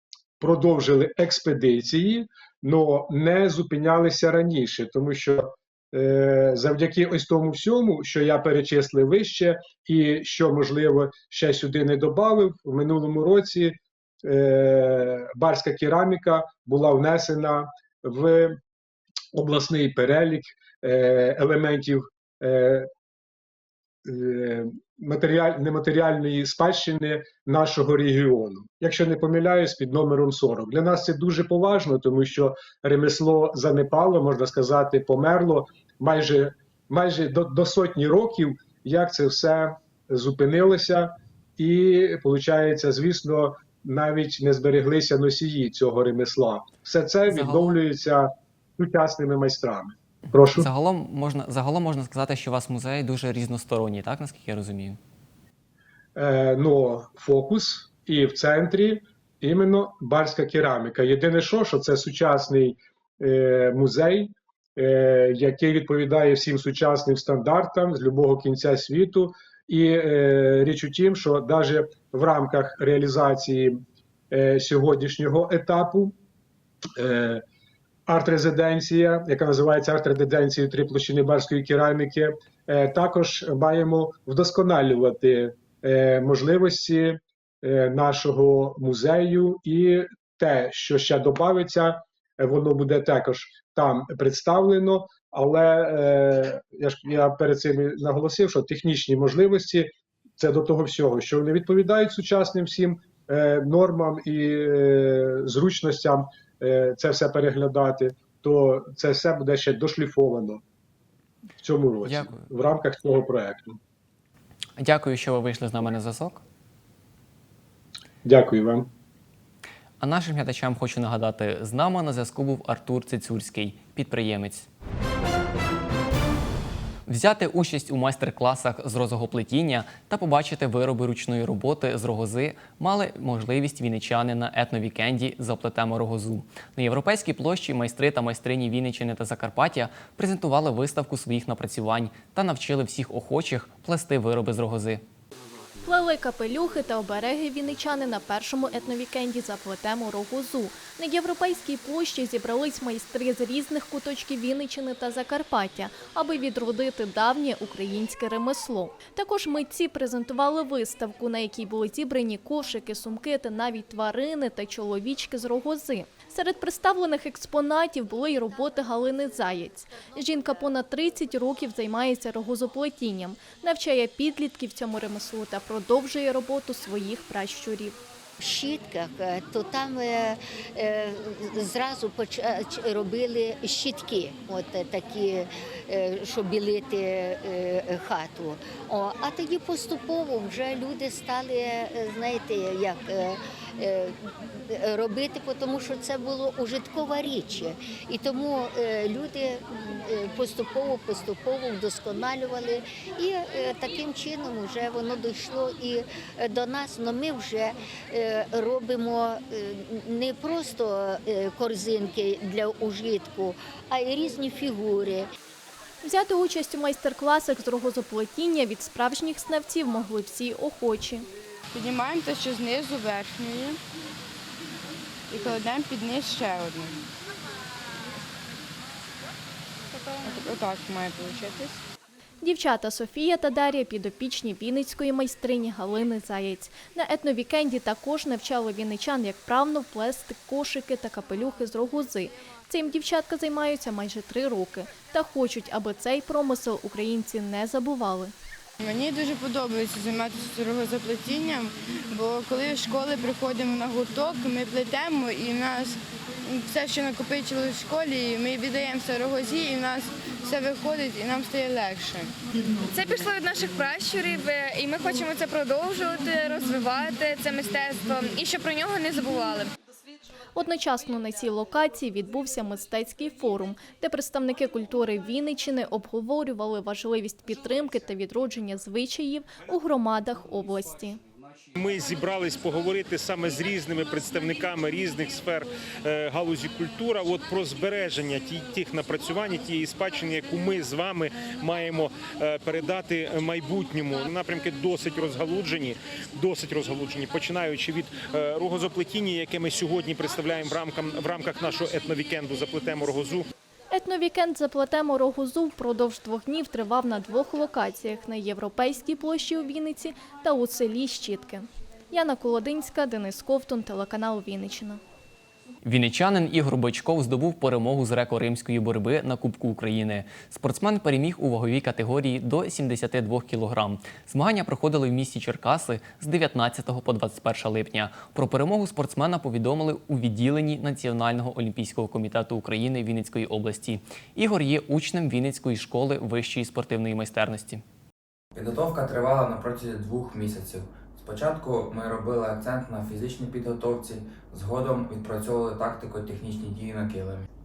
продовжили експедиції, але не зупинялися раніше, тому що е, завдяки ось тому всьому, що я перечислив вище, і що можливо ще сюди не додав, в минулому році е, барська кераміка була внесена в обласний перелік е, елементів. Матеріаль, нематеріальної спадщини нашого регіону. Якщо не помиляюсь, під номером 40. Для нас це дуже поважно, тому що ремесло занепало, можна сказати, померло майже, майже до, до сотні років, як це все зупинилося, і виходить, звісно, навіть не збереглися носії цього ремесла. Все це відновлюється сучасними майстрами. Прошу. Загалом можна, загалом можна сказати, що у вас музей дуже різносторонній, так наскільки я розумію? е, но фокус і в центрі іменно барська кераміка. Єдине, що, що це сучасний е, музей, е, який відповідає всім сучасним стандартам з любого кінця світу. І е, річ у тім, що навіть в рамках реалізації е, сьогоднішнього етапу. Е, арт-резиденція, яка називається арт-резиденцією три площини барської кераміки. Е, Також маємо вдосконалювати е, можливості е, нашого музею і те, що ще додається, воно буде також там представлено. Але я ж я перед цим наголосив, що технічні можливості це до того всього, що вони відповідають сучасним всім нормам і зручностям це все переглядати, то це все буде ще дошліфовано в цьому році Дякую. в рамках цього проекту. Дякую, що ви вийшли з нами на зв'язок. Дякую вам. А нашим глядачам хочу нагадати, з нами на зв'язку був Артур Цицюрський, підприємець. Взяти участь у майстер-класах з розогоплетіння та побачити вироби ручної роботи з рогози мали можливість вінничани на етновікенді за плетемо рогозу». На європейській площі майстри та майстрині Вінничини та Закарпаття презентували виставку своїх напрацювань та навчили всіх охочих плести вироби з рогози. Плели капелюхи та обереги вінничани на першому етновікенді «Заплетемо рогозу». На європейській площі зібрались майстри з різних куточків Вінниччини та Закарпаття, аби відродити давнє українське ремесло. Також митці презентували виставку, на якій були зібрані кошики, сумки та навіть тварини та чоловічки з рогози. Серед представлених експонатів були й роботи Галини Заєць. Жінка понад 30 років займається рогозоплетінням, навчає підлітків цьому ремеслу та продовжує роботу своїх пращурів. В щітках, е, то там е, е, зразу робили щітки, от такі, щоб білити хату. А тоді поступово вже люди стали, знаєте, як робити, тому що це було ужиткова річ. І тому е, люди е, поступово поступово вдосконалювали, і е, таким чином вже воно дійшло і е, до нас. Но ми вже е, робимо е, не просто е, корзинки для ужитку, а й різні фігури. Взяти участь у майстер-класах з рогозоплетіння від справжніх знавців могли всі охочі. Піднімаємо те, що знизу верхньої і кладемо під низ ще одну. Отак- має вийти. Дівчата Софія та Дар'я підопічні вінницької майстрині Галини Заєць. На етновікенді також навчали вінничан, як правно вплести кошики та капелюхи з рогози. Цим дівчатка займаються майже три роки та хочуть, аби цей промисел українці не забували. Мені дуже подобається займатися рогозаплетінням, бо коли з школи приходимо на гурток, ми плетемо і в нас все, що накопичили в школі, ми віддаємо все рогозі, і в нас все виходить, і нам стає легше. Це пішло від наших пращурів, е, і ми хочемо це продовжувати, розвивати це мистецтво і щоб про нього не забували. Одночасно на цій локації відбувся мистецький форум, де представники культури Вінниччини обговорювали важливість підтримки та відродження звичаїв у громадах області. Ми зібрались поговорити саме з різними представниками різних сфер е, галузі культура. От про збереження тих напрацювань, тієї спадщини, яку ми з вами маємо е, передати майбутньому. Напрямки досить розгалуджені, досить розгалуджені, починаючи від е, рогозоплетіння, яке ми сьогодні представляємо в рамках нашого етновікенду Заплетемо рогозу. Етновікенд «Заплетемо рогозу» впродовж двох днів тривав на двох локаціях – на Європейській площі у Вінниці та у селі Щітки. Яна Колодинська, Денис Ковтун, телеканал Вінниччина. Вінничанин Ігор Бочков здобув перемогу з греко-римської боротьби на Кубку України. Спортсмен переміг у ваговій категорії до 72 кг. Змагання проходили в місті Черкаси з 19 по 21 липня. Про перемогу спортсмена повідомили у відділенні Національного олімпійського комітету України Вінницької області. Ігор є учнем Вінницької школи вищої спортивної майстерності. Підготовка тривала на протязі двох місяців. Спочатку ми робили акцент на фізичній підготовці, згодом відпрацьовували тактико технічні дії на килимі.